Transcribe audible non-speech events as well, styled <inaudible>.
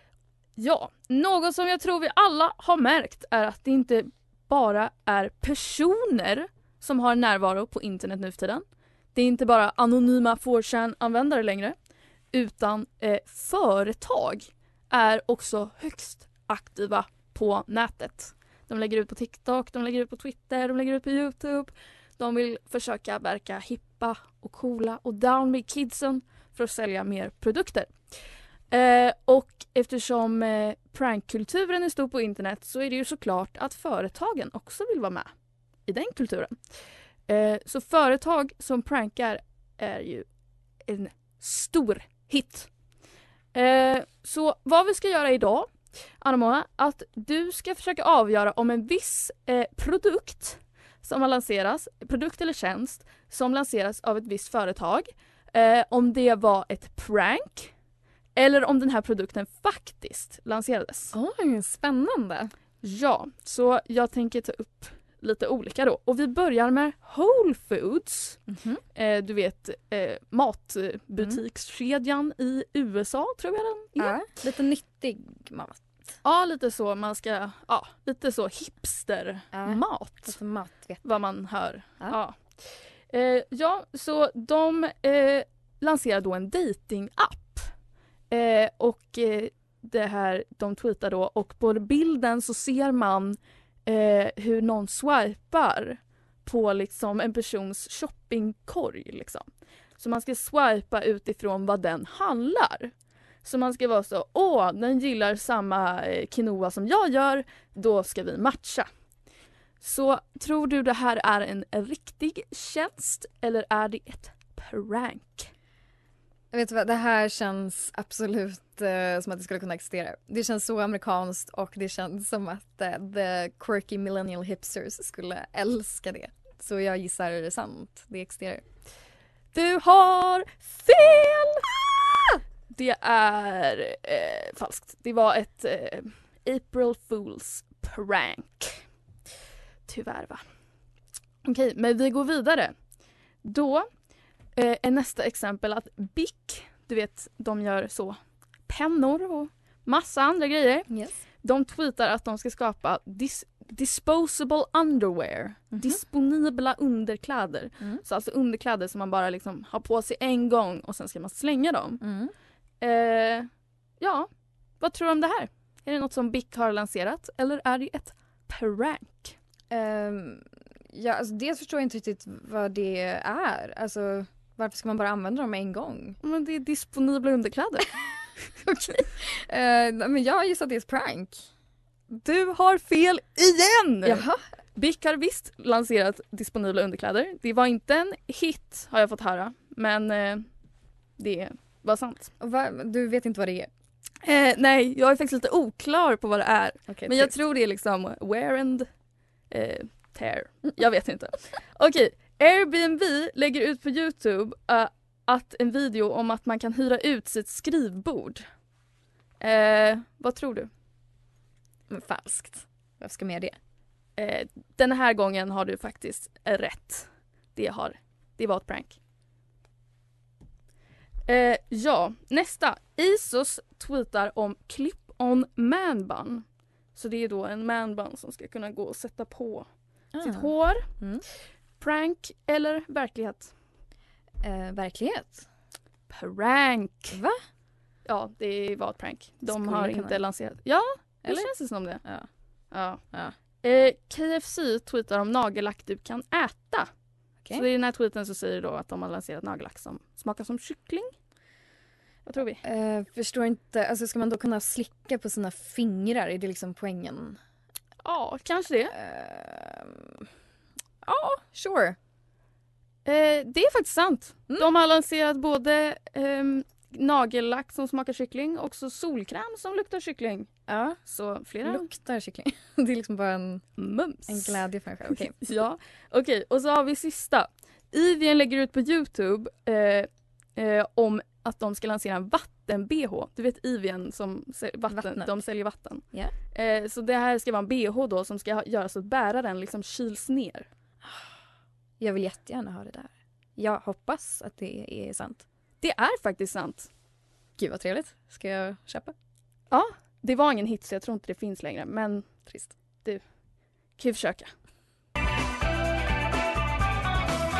Ja, något som jag tror vi alla har märkt är att det inte bara är personer som har närvaro på internet nu för tiden. Det är inte bara anonyma 4chan-användare längre. Utan eh, företag är också högst aktiva på nätet. De lägger ut på TikTok, de lägger ut på Twitter, de lägger ut på Youtube. De vill försöka verka hippa och coola och down med kidsen för att sälja mer produkter. Eh, och eftersom eh, prankkulturen är stor på internet så är det ju såklart att företagen också vill vara med i den kulturen. Eh, så företag som prankar är ju en stor hit. Eh, så vad vi ska göra idag, Anna-Mona, att du ska försöka avgöra om en viss eh, produkt som har lanserats, produkt eller tjänst som lanseras av ett visst företag, eh, om det var ett prank eller om den här produkten faktiskt lanserades. Oj, spännande. Ja, så jag tänker ta upp lite olika då. Och vi börjar med Whole Foods. Mhm. Eh, du vet eh, matbutikskedjan i USA tror jag den är. Ja, lite nyttig mat. Ja, lite så. Man ska, ja, lite så hipster-mat. Lite matvet. Vad man hör. Ja. Ja, eh, ja så de eh, lanserar då en dating-app. Eh, och eh, det här, de tweetar då och på bilden så ser man eh, hur någon swipar på liksom en persons shoppingkorg. Liksom. Så man ska swipa utifrån vad den handlar. Så man ska vara så, åh, den gillar samma eh, quinoa som jag gör, då ska vi matcha. Så tror du det här är en riktig tjänst eller är det ett prank? Vet du vad, det här känns absolut eh, som att det skulle kunna existera. Det känns så amerikanskt och det känns som att eh, the quirky millennial hipsters skulle älska det. Så jag gissar det är sant, det existerar. Du har fel! Det är eh, falskt. Det var ett eh, April Fools prank. Tyvärr va. Okej, men vi går vidare. Då eh, är nästa exempel att Bic, du vet de gör så pennor och massa andra grejer. Yes. De tweetar att de ska skapa dis- disposable underwear. Mhm. Disponibla underkläder. Mm. Så alltså underkläder som man bara liksom har på sig en gång och sen ska man slänga dem. Mm. Eh, ja, vad tror du om det här? Är det något som Bic har lanserat eller är det ett prank? Ehm, ja, alltså dels förstår jag inte riktigt vad det är. Alltså varför ska man bara använda dem en gång? Men det är disponibla underkläder. <laughs> Okej. Eh, nej, men jag gissar att det är ett prank. Du har fel igen! Jaha. Bic har visst lanserat disponibla underkläder. Det var inte en hit har jag fått höra. Men eh, det var sant. Va, du vet inte vad det är? Eh, nej, jag är faktiskt lite oklar på vad det är. Okay, Men jag tror det är liksom wear and eh, tear. Jag vet inte. Okej, Airbnb lägger ut på Youtube eh, att en video om att man kan hyra ut sitt skrivbord. Eh, vad tror du? Falskt. Varför ska med det? Eh, den här gången har du faktiskt rätt. Det, har, det var ett prank. Ja, nästa. Isos tweetar om clip-on man-bun. Så det är då en man-bun som ska kunna gå och sätta på sitt hår. Mm. Prank eller verklighet? Eh, verklighet. Prank! Va? Ja, det var ett prank. De Skulle har inte lanserat. Ja, det Eller? känns det som det. Ja. Ja. Ja. Eh, KFC tweetar om nagellack du kan äta. Okej. Så i den här tweeten så säger det då att de har lanserat nagellack som smakar som kyckling. Vad tror vi? Eh, förstår inte, alltså ska man då kunna slicka på sina fingrar? Är det liksom poängen? Ja, kanske det. Eh, Ja, sure. Eh, det är faktiskt sant. Mm. De har lanserat både ehm, nagellack som smakar kyckling och så solkräm som luktar kyckling. Ja, Så flera luktar kyckling. <laughs> Det är liksom bara en, mums. en glädje för en själv. Okej. <laughs> Ja, okej. Och så har vi sista. Ivien lägger ut på Youtube eh, eh, om att de ska lansera en vatten-bh. Du vet Ivien som säl- vatten, Vattnet. de säljer vatten. Ja. Eh, så det här ska vara en bh då som ska göra så att bäraren liksom kyls ner. Jag vill jättegärna ha det där. Jag hoppas att det är sant. Det är faktiskt sant. Gud vad trevligt. Ska jag köpa? Det var ingen hit så jag tror inte det finns längre men Trist. kan ju försöka.